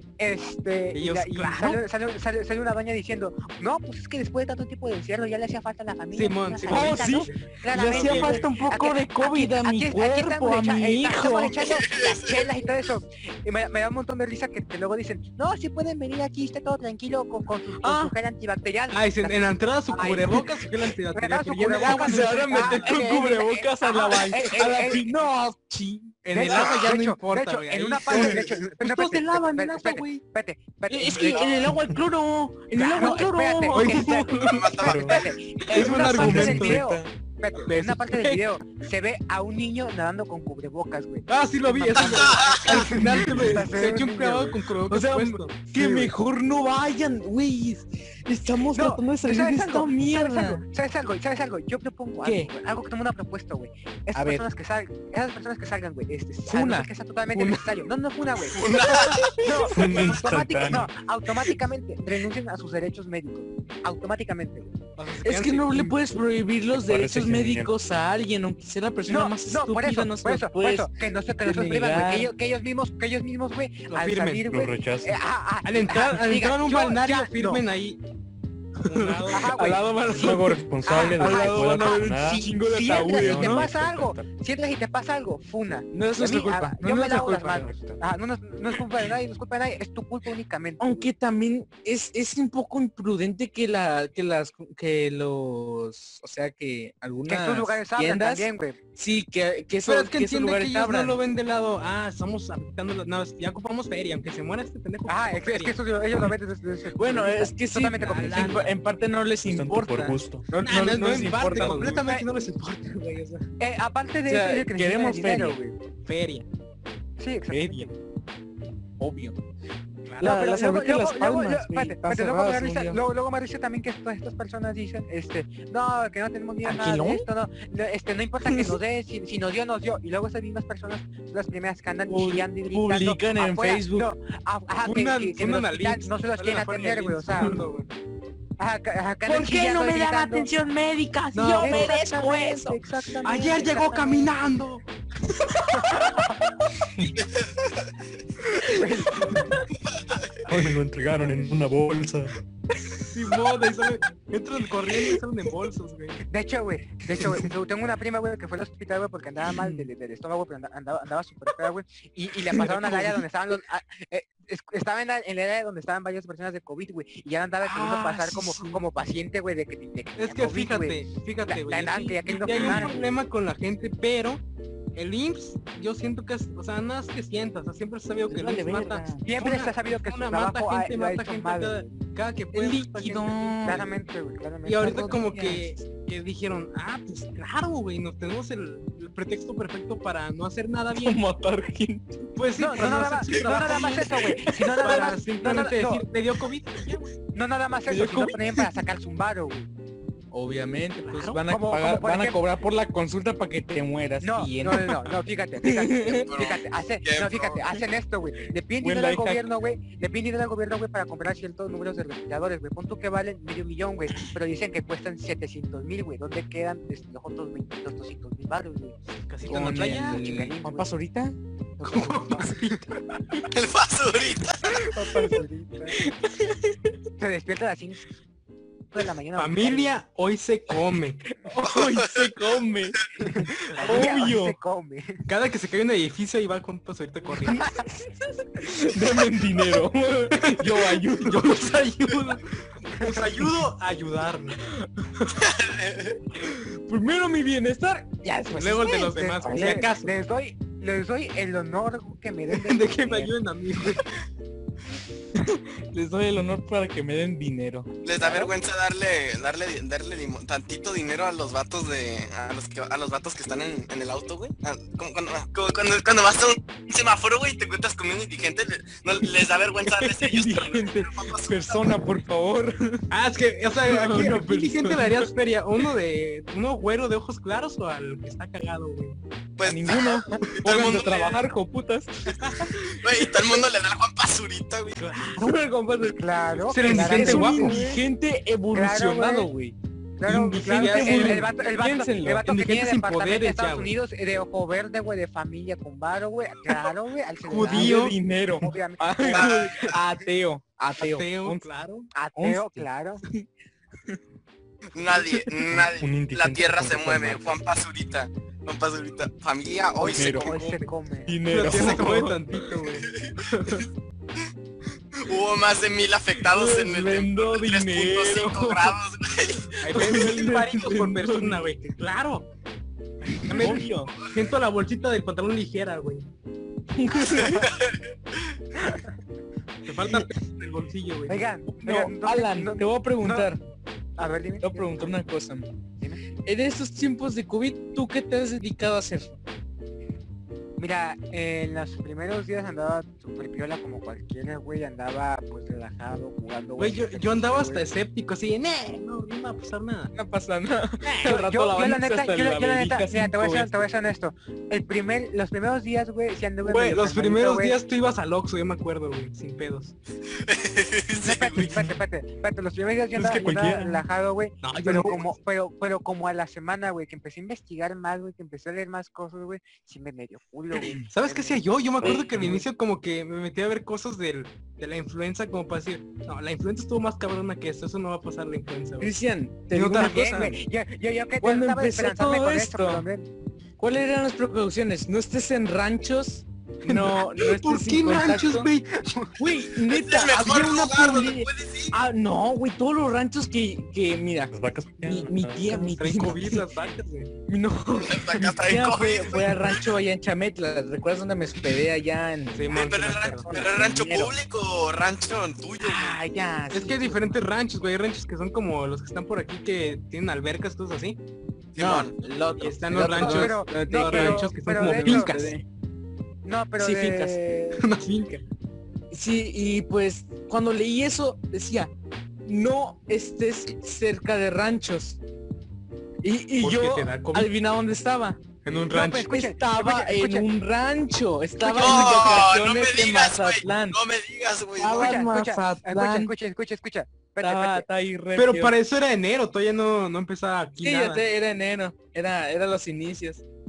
este, y, Ellos, la- y claro. sale, sale- sale- sale una doña diciendo, no, pues es que después de tanto tiempo de encierro ya le hacía falta a la familia. Simón, una Simón. salita, Oh, ¿no? sí, Claramente, hacía güey. un Aquí- aquí- aquí- aquí estamos echa- eh, estamos echando las chelas y todo eso. Y me, me da un montón de risa que, que luego dicen, no, si pueden venir aquí, está todo tranquilo con, con, su, con Ah. su gel antibacterial. Ah, dicen, en la entrada su Ay. cubrebocas y que la antibatería, Regala su pero ya en el agua cubrebocas. Se van a meter Ah, con eh, cubrebocas a la baña. Eh, eh, A la eh, pi- No, chi. En De el hecho, agua ya de no hecho, de importa, hecho, güey. en ahí una sí. parte, de hecho, no, Todos se espérate, lavan en espérate, agua, güey. espérate, espérate, Es que en el agua el cloro. En el Claro, agua el cloro. espérate, Ay, oye, espérate. Mataba- Espérate, Es en un una parte del argumento. video, neta. espérate, en una parte del video se ve a un niño nadando con cubrebocas, güey. Ah, sí lo vi. eso lo- al final se me- se echó un clavado con cubrebocas O sea, puesto. Sí, Que güey. mejor no vayan, güey. Estamos No, tratando de salir de ¿sabes esta algo? ¿Sabes mierda. algo? ¿Sabes algo? ¿Sabes algo? Yo propongo ¿Qué? algo, güey, algo que todo el mundo ha propuesto, güey. Esas A ver. personas que salgan, esas personas que salgan, güey, este, Funa. algo que sea totalmente Funa. necesario. No, no funa, güey. Funa No, automática- instantánea. no, automáticamente renuncian a sus derechos médicos. Automáticamente, güey. O sea, se Es quedan que sin- no le sin- puedes prohibir los Parece derechos genial. médicos a alguien, aunque sea la persona No, más no, por estúpida, eso, no por se eso, lo por puedes. eso, que no se que no se los privan, güey, que ellos, que ellos mismos, que ellos mismos, güey, Lo al firmen, salir, Lo güey, eh, rechazan. ah, ah, Al entrar, ah, al digan, entrar a un yo balneario ya firmen ahí. Ajá, Al güey. lado van a- Luego responsable de Ajá, que ajá, pueda ajá. terminar. Si- Chingo de si entras ataúdes, y te ¿no? pasa algo, si entras y te pasa algo, funa. No A es mí, nuestra ah, yo culpa. No es me nuestra lavo las culpa. manos. Ajá, no, nos- no es culpa de nadie, no es culpa de nadie, es tu culpa únicamente. güey. Aunque también es, es un poco imprudente que la que las que los o sea que que en algunas tus lugares hablan tiendas también, güey. sí que que esos, Pero es que que esos entiende que lugares ellos abran. no lo ven de lado. Ah, estamos afectando las naves. Ya ocupamos feria, aunque se muera este pendejo. Ajá, Ah, es, ocupamos que- es que feria. eso, ellos lo venden desde, desde- Bueno, desde- es que sí, totalmente en, Ah. comprensible. en parte no les Tanto por importa. gusto. No, Ah, no, no, les en importa, parte, güey. completamente no les importa, güey. O sea, Eh, aparte de O sea, eso, yo que queremos queremos dinero, feria. güey. feria. Sí, exacto. Feria. obvio. No, La- pero las luego- albercas luego- luego- Las Palmas, yo- güey, espérate, están espérate, luego me da cerradas un risa- día. Luego luego me dice también que todas estas personas dicen, este, no, que no tenemos miedo a nada ¿Tranquilo? de esto, no, no, este, no importa que nos dé, si, si nos dio, nos dio. Y luego esas mismas personas son las primeras que andan Pub- chillando y gritando. Publican en afuera, Facebook. No, a- ajá, que- Funan- que, que en el funan al hospital IMSS, no se las quieren atender, güey, o sea, No, ajá, que- ajá, que andan ¿Por qué no chillando y me dan gritando. atención médica? Si No, yo no. merezco Exactamente, eso. exactamente, Ayer llegó exactamente. caminando. Hoy me lo entregaron en una bolsa. Sin moda. Y salen, entran corriendo y salen en bolsos, güey. De hecho, güey, de hecho, güey, yo tengo una prima, güey, que fue al hospital, güey, porque andaba mal del, del estómago, pero anda- andaba, andaba súper fea, güey, y, y la pasaron al área donde estaban los... a- eh, es- estaba en la, en la área donde estaban varias personas de COVID, güey, y ya andaba queriendo Ah, pasar sí, como, sí. como paciente, güey, de que, de que Es tenía que COVID, güey. fíjate, fíjate, La- güey. la- sí, que ya que no sí hay un fumaran. problema con la gente, pero el IMSS, yo siento que es, o sea, nada más que sientas, o sea, siempre he sabido que el Vale, IMSS mata verga. Pues Siempre Una- se ha sabido que su una mata trabajo ha, gente, lo ha mata hecho gente mal, cada- güey. cada que puede. El mata gente. líquido. Claramente, güey, claramente. Y ahorita Todos como los que, días. que dijeron, ah, pues claro, güey, nos tenemos el, el pretexto perfecto para no hacer nada bien. Matar gente. Pues sí, No, para no, nada más, hacer su no trabajo nada más bien, eso, güey. Si no nada Para más, no, no, simplemente no, decir, te dio COVID. y ya, pues, güey. no nada más eso, sino también para sacar su varo, güey. Obviamente, pues Claro. van a Como- pagar- como por van a ejemplo- cobrar por la consulta para que te mueras. No, bien. no, no, no, no, fíjate, fíjate, Qué fíjate, hace- qué no, fíjate, pro. hacen esto, güey. Le piden Buen dinero al lifehack. gobierno, güey. Le piden dinero al gobierno, güey, para comprar ciertos números de respiradores, güey. Punto que valen medio millón, güey. Pero dicen que cuestan 700 mil, güey. ¿Dónde quedan este, los otros 20, los 200 mil baros, güey? Casita en la Con playa. el- chicanito, ¿Papas ahorita? No sé, güey. El basurita. Se despierta a las 5 de la mañana. Familia, hoy se come. Hoy se come. Familia, hoy obvio. Se come. Cada que se cae un edificio ahí va con un pasorito corriendo. Dame dinero. Yo ayudo. Yo los ayudo. Los ayudo a ayudarme. Primero mi bienestar. Ya pues, después. Luego el de ustedes, los demás, por si les- acaso. Les doy, les doy el honor que me den De que me comer. ayuden a mí, güey. Les doy el honor para que me den dinero. Les da vergüenza darle, darle, darle limo- tantito dinero a los vatos de, a los que, a los vatos que están en, en el auto, güey. Ah, como cuando, como cuando, cuando vas a un semáforo, güey, y te cuentas con un indigente, le- no, les da vergüenza darles a ellos. pero- Indigente, pero papás, persona, por favor. Ah, es que, o sea, aquí, Una aquí gente le persona. harías feria, uno de, uno güero de ojos claros o al que está cagado, güey. pues, Ninguno. todo el Pónganse mundo a trabajar, joputas. güey, y todo el mundo le da la Juan Pazurita, güey. Claro, Ser indigente Es un guapo. indigente evolucionado, güey. ¿eh? Claro, Indigente, claro, el, el- el güey. vato, el vato, Piénsenlo. el vato que tiene Indigente departamento sin en poderes, Estados ya, güey. Unidos, eh, de ojo verde, güey, de familia con varo, güey, claro, güey, al que le Dale Judío. dinero. dan, obviamente, Ay, Ateo. Ateo. Ateo, Un- claro. ateo, Once. claro. Nadie, Un nadie. indigente La tierra se con mueve. reforma. Juan Pazurita. Juan Pazurita. Familia, hoy se Dinero. come. Hoy se come. Dinero. Pero sí se come tantito, güey. Hubo más de mil afectados en el en Vendo 3.5 dinero. grados, güey. Hay mil parillos por persona, güey. Claro. Me Obvio. siento la bolsita del pantalón ligera, güey. Te falta en el bolsillo, güey. Oigan, oigan, No, no- Alan, no- te voy a preguntar. a ver, dime. Te voy a preguntar una cosa. Dime. En estos tiempos de COVID, ¿tú qué te has dedicado a hacer? Mira, en los primeros días andaba super piola como cualquiera, güey, andaba pues relajado, jugando, Güey, yo, yo andaba hasta güey. escéptico, así, "Nee, no, no me va a pasar nada. No pasa nada. Yo, Al rato yo- la yo la bañas neta, hasta yo la, yo la laberija neta, mira, te voy a cinco ser, te voy a ser honesto. El primer, los primeros días, güey, sí anduve Güey, medio los calmadito, primeros güey. días tú ibas al Oxxo, yo me acuerdo, güey, sin pedos. No, espérate, espérate, espérate, espérate, los primeros días yo Es andaba, que yo andaba cualquiera. relajado, güey, No, yo pero no. como, pero, pero como a la semana, güey, que empecé a investigar más, güey, que empecé a leer más cosas, güey, sí me medio culo, güey. ¿Sabes qué hacía yo? Yo me acuerdo que al Güey. inicio como que me metí a ver cosas del, de la influenza como para decir, no, la influenza estuvo más cabrona que esto, eso no va a pasar la influenza, güey. Cristian, te Yo digo una también, Bien, cosa. güey, Yo, yo, yo que Cuando trataba de empezó esperanzarme todo con esto, esto, pero, men, ¿Cuáles eran las precauciones? No estés en ranchos. No, no estés ¿Por sin qué contacto. manchas, güey? Güey, Es el neta, mejor había una lugar donde publi- puedes ir. Ah, no, güey, todos los ranchos que, que mira, Las vacas. mi, mi tía, mi Traen tía, COVID las vacas, güey. no, Hasta mi acá está bien tía fue, COVID, fue al rancho allá en Chametla, ¿recuerdas dónde me hospedé allá en...? Sí, güey, man, Pero sí, el man, rancho, pero- pero el rancho Dinero. público o rancho tuyo, güey. Ah, ya, Es sí. que hay diferentes ranchos, güey. Hay ranchos que son como los que están por aquí que tienen albercas, cosas así. No, Simón. el otro. Y están el los otro, ranchos, el otro. pero- eh, no, los pero- ranchos que son pero como de hecho- fincas. no, pero Sí, de... Una finca. Sí, y pues cuando leí eso decía, no estés cerca de ranchos. Y, y Porque yo te da COVID. adivina dónde estaba. En un rancho. rancho. pues, escuchen, estaba escuchen, escuchen. en un rancho, estaba No, en no me vacaciones en digas, güey. Mazatlán. No me digas, güey. Ah, no. bueno. Escucha, escucha, escucha, Mazatlán. escucha, escucha, escucha. Espérate, Estaba- espérate. está ahí re pero feo. para eso era enero, todavía no, no empezaba aquí Sí, ya nada. te- era enero, era, era los inicios.